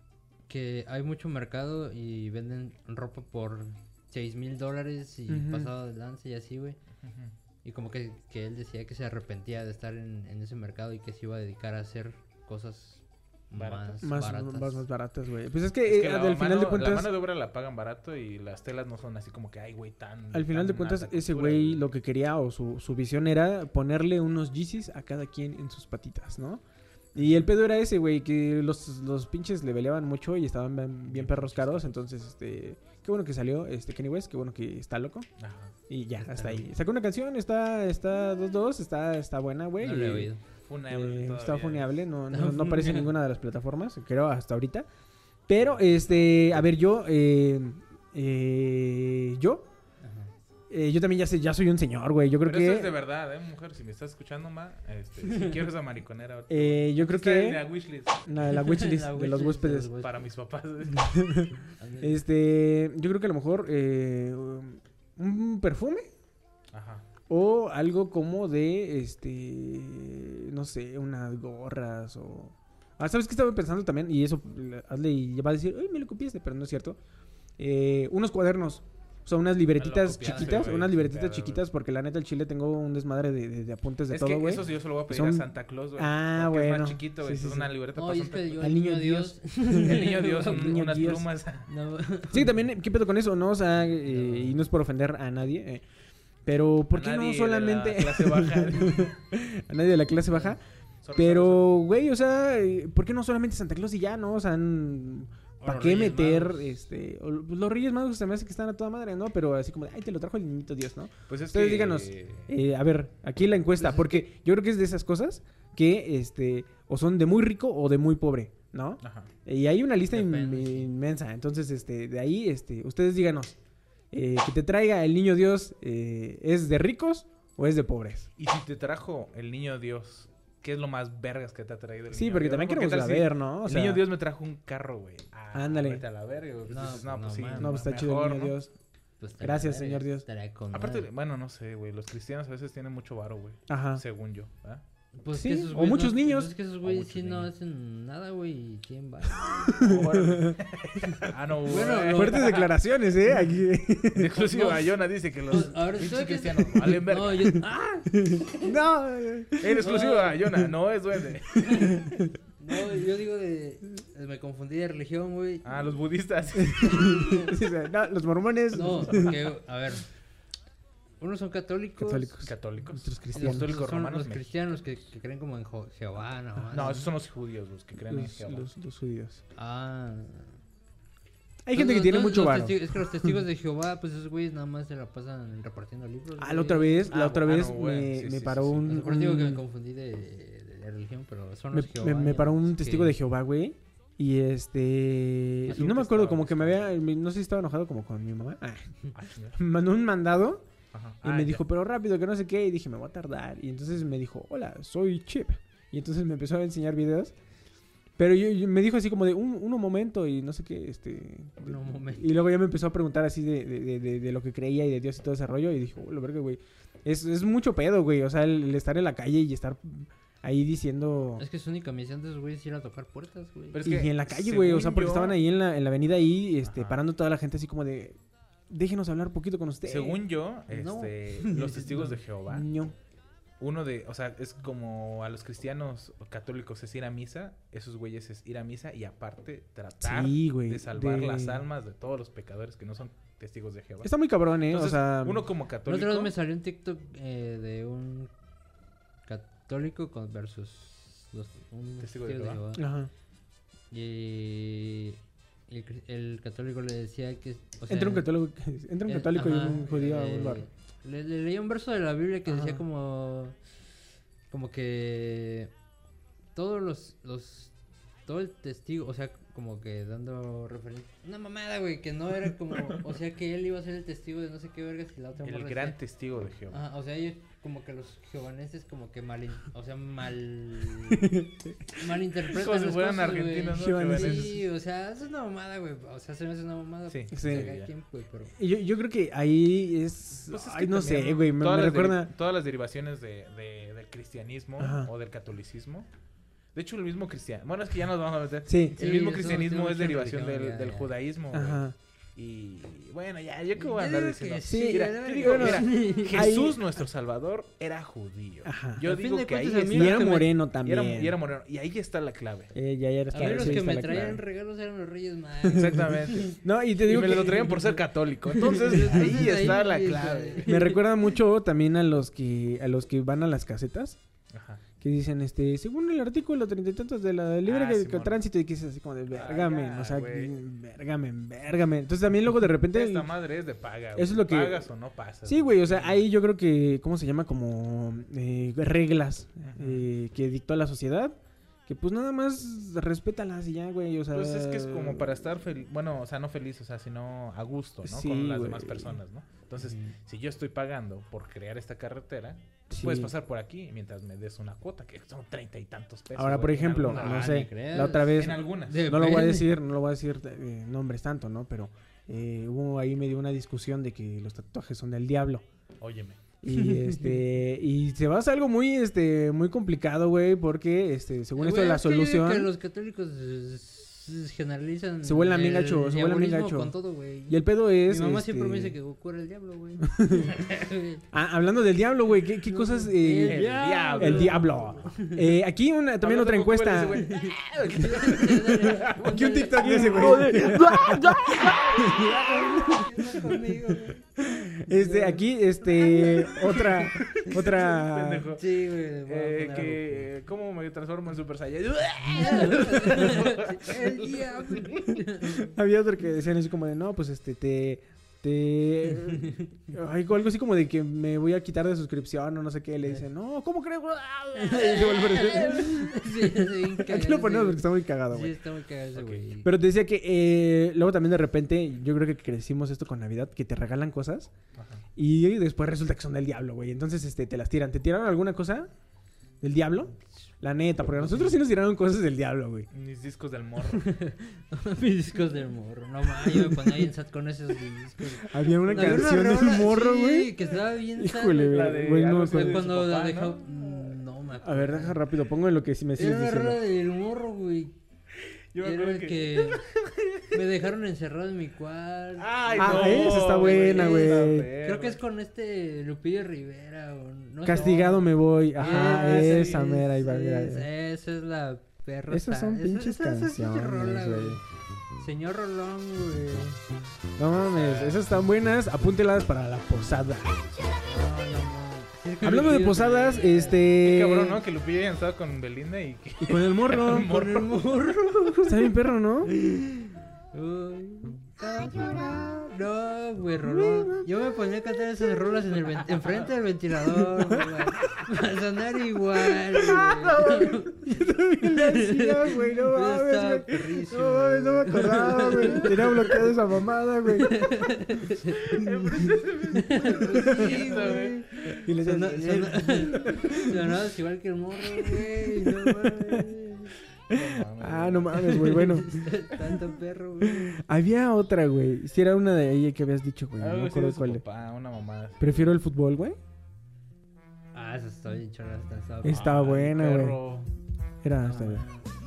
que hay mucho mercado y venden ropa por 6 mil dólares y pasado de lance y así, güey. Y como que, que él decía que se arrepentía de estar en, en ese mercado y que se iba a dedicar a hacer cosas Baratas. más, Más, baratas. más, más baratas, güey. Pues es que, Es eh, que la, al final mano, de cuentas, la mano de obra la pagan barato y las telas no son así como que, ay, güey, tan... al final de cuentas, ese güey lo que quería o su, su visión era ponerle unos Yeezys a cada quien en sus patitas, ¿no? Y el pedo era ese, güey, que los, los pinches le peleaban mucho y estaban bien, bien perros caros. Entonces, este, qué bueno que salió este Kenny West, qué bueno que está loco. Ajá. Y ya, hasta ahí. Sacó una canción, está, está 2-2, está, está buena, güey. No lo he oído. Funeable Eh, está funeable, no, no, no aparece en ninguna de las plataformas, creo, hasta ahorita. Pero, este, a ver, yo, eh, eh, yo. Eh, yo también ya, sé, ya soy un señor, güey. Yo creo Pero eso es de que, verdad, ¿eh, mujer? Si me estás escuchando, ma, este, si quieres esa mariconera... ahorita, eh, yo creo en la que, wishlist la, la wishlist de los huéspedes. para mis papás. Ándale. Este, yo creo que a lo mejor, eh, un perfume Ajá. o algo como de, este, no sé, unas gorras o... Ah, ¿sabes qué estaba pensando también? Y eso, hazle y va a decir, ay, me lo copiaste, pero no es cierto. Eh, unos cuadernos. O sea, unas libretitas copiaste, chiquitas, güey, unas libretitas chiquitas, porque la neta el chile tengo un desmadre de, de- de apuntes de es todo, güey. eso sí yo se lo voy a pedir Son- a Santa Claus, güey. Ah, porque Es bueno. más chiquito, güey. Sí, sí, es una libreta No, para Santa Al el niño Dios. El niño Dios, un- niño unas Dios. plumas. No, Sí, también, ¿qué pedo con eso, no? O sea, eh, y no es por ofender a nadie, eh, pero ¿por qué Nadie no de la solamente clase baja. a nadie de la clase baja? Pero, güey, o sea, eh, ¿por qué no solamente Santa Claus y ya, no? O sea, ¿para qué Reyes meter, Magos. este... o- pues los Reyes Magos se me hace que están a toda madre, ¿no? Pero así como, de, ay, te lo trajo el niñito Dios, ¿no? Pues es que- díganos. Eh, a ver, aquí la encuesta, porque yo creo que es de esas cosas que, este, o son de muy rico o de muy pobre, ¿no? Ajá. Y hay una lista in- inmensa, entonces, este, de ahí, este, ustedes díganos, eh, que te traiga el niño Dios, eh, ¿es de ricos o es de pobres? Y si te trajo el niño Dios, ¿qué es lo más vergas que te ha traído el Sí, niño porque Dios? también ¿Qué queremos si saber, ¿no? O el niño Dios me trajo un carro, güey. Ah, Ándale. vete a la verga, güey. No, dices, no, no pues sí. mames. no, pues está chido el mejor, niño ¿no? Dios. Pues Gracias, señor Dios. Aparte, madre. bueno, no sé, güey. Los cristianos a veces tienen mucho varo, güey. Ajá. Según yo. ¿verdad? Pues Sí, que esos o güeyes muchos no- niños. pues Es que esos güeyes sí no niños. hacen nada, güey. ¿y ¿Quién va? Ah, no, güey. Bueno, lo- Fuertes declaraciones, ¿eh? Aquí. No. Bayona dice que los Pues, pinches cristianos valen verga. No, yo... ¡Ah! no. En exclusiva, Bayona, no es duende. No, yo digo de. Me confundí de religión, güey. Ah, los budistas. No, los mormones. No, porque, a ver. Unos son católicos. Católicos. Católicos. Y cristianos. Los, Católicos son romanos los cristianos que, que creen como en Jehová, no. No, esos son los judíos, los que creen en Jehová. los- los judíos. Ah. Hay gente que tiene mucho varo. testigos- Es que los testigos de Jehová, pues esos güeyes nada más se la pasan repartiendo libros. Ah, la otra vez, la Ah, otra bueno, vez me, Sí, me sí, paró sí. un... Por eso digo que me un- confundí de, de- de religión, pero son los me- Jehová. me paró un testigo que- de Jehová, güey. Y este... Y no me acuerdo, como que me había... No sé si estaba enojado como con mi mamá. Ah, me mandó un mandado Ajá. y Ah, me ya. dijo, pero rápido, que no sé qué. Y dije, me voy a tardar. Y entonces me dijo, hola, soy Chip. Y entonces me empezó a enseñar videos. Pero yo, yo- me dijo así como de un, uno momento y no sé qué, este... Uno momento. Y luego ya me empezó a preguntar así de, de, de- de- de lo que creía y de Dios y todo ese rollo. Y dije, oh, lo verga, güey. Es, es mucho pedo, güey. O sea, el, el estar en la calle y estar ahí diciendo... Es que su única misión de esos güeyes es ir a tocar puertas, güey. Pero es y que, en la calle, güey. O sea, porque yo- estaban ahí en la, en la avenida ahí, este, Ajá. parando toda la gente así como de... Déjenos hablar poquito con usted. Según yo, No. este, los testigos de Jehová, No. uno de, o sea, es como a los cristianos católicos es ir a misa, esos güeyes es ir a misa y aparte tratar Sí, güey. de salvar de- las almas de todos los pecadores que no son testigos de Jehová. Está muy cabrón, ¿eh? Entonces, o sea... uno como católico, otra vez me salió un TikTok eh, de un católico con versus los, un Testigo testigo de de Jehová. Jehová. Ajá. Y el, católico le decía que... O sea, Entra un católico, entra un eh, católico y un judío a eh, un bar. Le, le leía un verso de la Biblia que decía como... Como que... Todos los... los todo el testigo, o sea, como que dando referencia... Una mamada, güey, que no era como... O sea, que él iba a ser el testigo de no sé qué vergas y la otra el gran decía- testigo de Jehová. Ajá, o sea, ellos como que los jevaneses como que mal, o sea, mal malinterpretan Como si fueran argentinos, ¿no? Sí, o sea, eso es una mamada, güey. O sea, se me hace una mamada. Sí. Sí. quien, pero Yo, yo creo que ahí es... Pues es Ay, que no sé, güey. Me, recuerda... todas las derivaciones de, de- del cristianismo Ajá. o del catolicismo. De hecho, el mismo cristiano. Bueno, es que ya nos vamos a meter. Sí. El Sí, mismo cristianismo es derivación del, ya, del ya. judaísmo. güey. Ajá. Y bueno, ya, yo qué voy a Yo andar diciendo. que sí, mira, yo digo que mira, sí. Jesús, nuestro Salvador, era judío. Ajá. Yo A digo que ahí cuentas, mí Y está. era moreno Y también. era, y era moreno. Y ahí está la clave. Eh, ya, ya era A mí los sí, que está me traían regalos eran los Reyes Magos. Exactamente. No, y te Y digo me lo traían por ser católico. Entonces, Entonces, ahí está la clave. Me recuerda mucho también a los que a los que van a las casetas Ajá. Que dicen este según el artículo treinta y tantos de la libre Ah, que- Simón. tránsito y que es así como de vergamen, ya, o sea, vergamen, vergamen. Entonces también luego de repente Esta madre es de paga. Eso es lo que- Pagas o no pasas. Sí, güey, o sea, ahí yo creo que cómo se llama como eh, reglas eh, que dictó la sociedad que pues nada más respétalas y ya, güey, o sea, Pues es que es como para estar feliz, bueno, o sea, no feliz, o sea, sino a gusto, ¿no? Sí, Con las güey. demás personas, ¿no? Entonces, si yo estoy pagando por crear esta carretera, Sí. puedes pasar por aquí mientras me des una cuota, que son treinta y tantos pesos. Ahora, por güey, ejemplo, algunas. no Ah, sé, la otra vez En algunas. No lo voy a decir, no lo voy a decir eh, nombres tanto, ¿no? Pero eh, hubo ahí medio una discusión de que los tatuajes son del diablo. Óyeme. Y este y se basa algo muy este muy complicado, güey, porque este según esto la solución que los católicos eh, generalizan. Se vuelan bien gacho, se vuelan bien gacho. con todo, güey. y el pedo es Mi mamá este, siempre me dice que Goku era el diablo, güey. ah, hablando del diablo, güey, ¿qué, qué cosas eh, El diablo. el diablo. Eh, aquí una también Hablando otra encuesta. Aquí un TikTok de ese güey. Este aquí este otra otra Pendejo. Sí, güey. Eh, que, ¿Cómo me transformo en Super Saiyan? El diablo. Había otro que decían así como de, no, pues este, te. Te. Ay, algo así como de que me voy a quitar de suscripción o no sé qué. Le dicen, no, ¿cómo crees? Y se vuelve a- Sí, sí, Aquí lo ponemos porque está muy cagado, Sí, güey. está muy cagado güey. Pero te decía que eh, luego también de repente, yo creo que crecimos esto con Navidad, que te regalan cosas Ajá. y después resulta que son del diablo, güey. Entonces, este, te las tiran. ¿Te tiraron alguna cosa del diablo? La neta, porque a nosotros sí nos tiraron cosas del diablo, güey. Mis discos del morro. Mis discos del morro. No mames, yo me ponía ahí en sat con esos discos. Había una Había canción rola, del morro, sí, güey. que estaba bien sad, Híjole, güey. La de güey, no Cuando la dejó. ¿no? Mm, No me A acuerdo. ver, deja rápido, pongo en lo que sí me sigues Era una diciendo. rola del morro, güey. Yo me Era acuerdo que... que... me dejaron encerrado en mi cuarto. Ay, Ah, no, esa está buena, güey. Creo que es perra. con este Lupillo Rivera. O no sé. Castigado me voy. Ajá, Ah, esa mera, ahí va, sí, mira. Esa es la perro. Esas son pinches esa- canciones, rola, güey. Señor Rolón, güey. No mames, esas están buenas. Apúntelas para la posada. No, no, Hablando de posadas, este. Qué cabrón, ¿no? Que Lupillo hayan estado con Belinda y que... Y con el morro. Con el morro. Está bien perro, ¿no? Uy. No, güey, Rolón. Yo me ponía a cantar esas rolas en el ven- enfrente del ventilador, güey. Para sonar igual, güey. Yo también la hacía, güey. No mames, güey. No mames, no me acordaba, güey. Tenía bloqueada esa mamada, güey. Sí, güey. Y le decía, sona- Sonabas igual que el morro, güey. No mames. Ah, no mames, güey. Bueno, Tanto perro, güey. había otra, güey. Si era una de ella que habías dicho, güey. No me acuerdo cuál. es. papá, una mamada. Prefiero el fútbol, güey. Ah, esa está bien chora. Está, está... Estaba Ay, buena, güey. Era No, hasta bien.